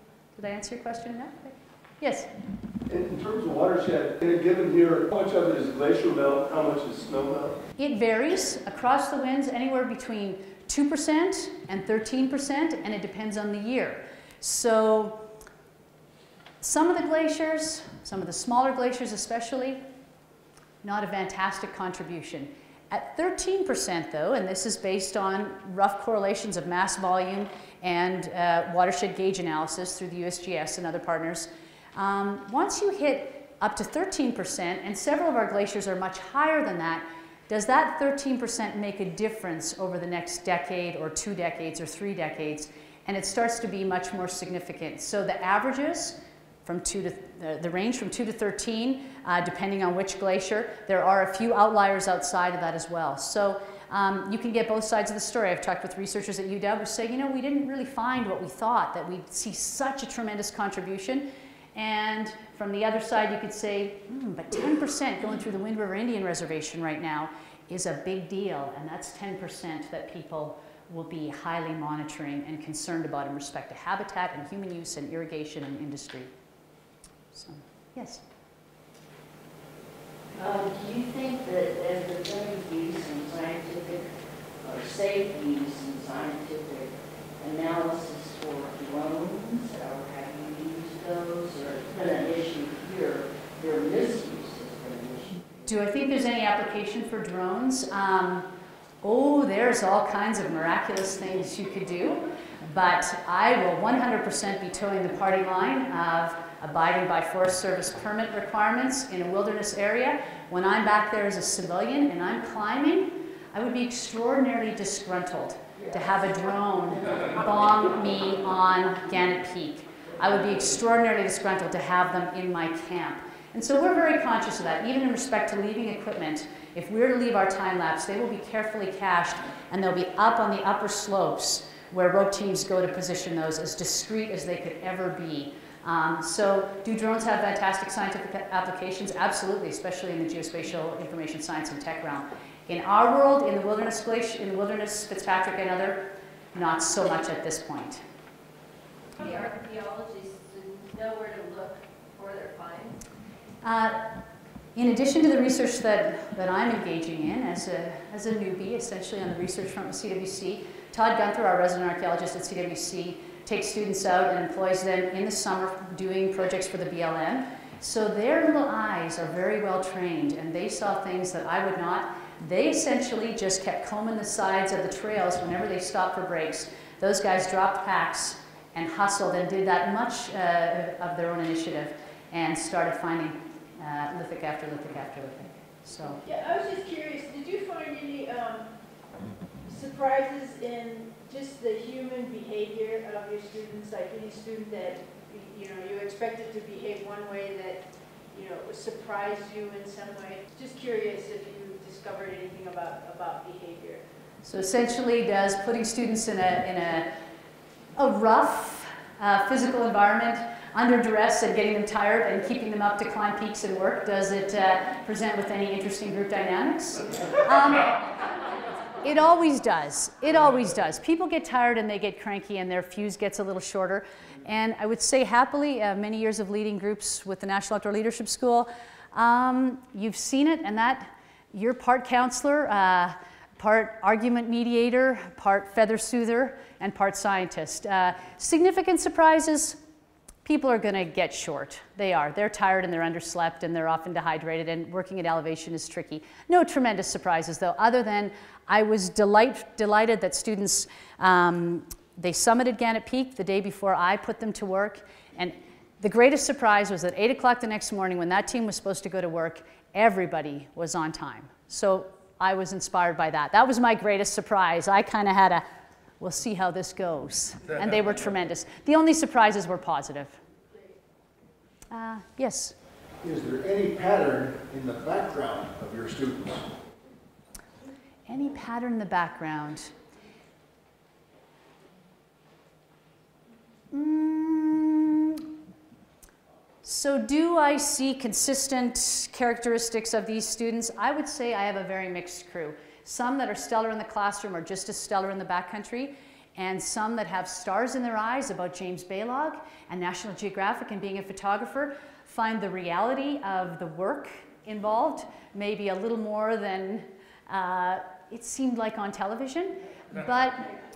Did I answer your question enough? Yes? In terms of watershed, in a given year, how much of it is glacier melt, how much is snow melt? It varies across the winds anywhere between 2% and 13%, and it depends on the year. So some of the glaciers, some of the smaller glaciers especially, not a fantastic contribution. At 13%, though, and this is based on rough correlations of mass volume and uh, watershed gauge analysis through the USGS and other partners, um, once you hit up to 13%, and several of our glaciers are much higher than that, does that 13% make a difference over the next decade or two decades or three decades? And it starts to be much more significant. So the averages from 2 to, uh, the range from 2 to 13, uh, depending on which glacier. There are a few outliers outside of that as well. So um, you can get both sides of the story. I've talked with researchers at UW who say, you know, we didn't really find what we thought, that we'd see such a tremendous contribution. And from the other side, you could say, hmm, but 10% going through the Wind River Indian Reservation right now is a big deal. And that's 10% that people will be highly monitoring and concerned about in respect to habitat and human use and irrigation and industry. So, yes. Um, do you think that as there's going to be some scientific or safe use and scientific analysis for drones, or have you used those, or it's been an issue here, their misuse has been an issue? Do I think there's any application for drones? Um, oh, there's all kinds of miraculous things you could do, but I will 100% be toeing the party line of abiding by Forest Service permit requirements in a wilderness area. When I'm back there as a civilian and I'm climbing, I would be extraordinarily disgruntled to have a drone bomb me on Gannett Peak. I would be extraordinarily disgruntled to have them in my camp. And so we're very conscious of that, even in respect to leaving equipment. If we're to leave our time lapse, they will be carefully cached and they'll be up on the upper slopes where rope teams go to position those as discreet as they could ever be um, so do drones have fantastic scientific applications? Absolutely, especially in the geospatial information science and tech realm. In our world, in the wilderness, in the wilderness, Fitzpatrick and other, not so much at this point. The archaeologists know where to look for their finds? Uh, in addition to the research that, that I'm engaging in as a, as a newbie, essentially on the research front with CWC, Todd Guenther, our resident archaeologist at CWC, takes students out and employs them in the summer doing projects for the BLM. So their little eyes are very well trained and they saw things that I would not. They essentially just kept combing the sides of the trails whenever they stopped for breaks. Those guys dropped packs and hustled and did that much uh, of their own initiative and started finding uh, lithic after lithic after lithic. So. Yeah, I was just curious, did you find any um, surprises in just the human behavior of your students, like any student that, you know, you expected to behave one way that, you know, surprised you in some way? Just curious if you discovered anything about, about behavior. So essentially, does putting students in a, in a, a rough uh, physical environment under duress and getting them tired and keeping them up to climb peaks and work, does it uh, present with any interesting group dynamics? Um, it always does. It always does. People get tired and they get cranky and their fuse gets a little shorter. And I would say happily, uh, many years of leading groups with the National Outdoor Leadership School, um, you've seen it and that you're part counselor, uh, part argument mediator, part feather soother, and part scientist. Uh, significant surprises, people are going to get short. They are. They're tired and they're underslept and they're often dehydrated, and working at elevation is tricky. No tremendous surprises, though, other than I was delight, delighted that students, um, they summited Gannett Peak the day before I put them to work. And the greatest surprise was at 8 o'clock the next morning when that team was supposed to go to work, everybody was on time. So I was inspired by that. That was my greatest surprise. I kind of had a, we'll see how this goes. And they were tremendous. The only surprises were positive. Uh, yes? Is there any pattern in the background of your students? Any pattern in the background? Mm, so do I see consistent characteristics of these students? I would say I have a very mixed crew. Some that are stellar in the classroom are just as stellar in the backcountry, and some that have stars in their eyes about James Balog and National Geographic and being a photographer find the reality of the work involved maybe a little more than uh, it seemed like on television. But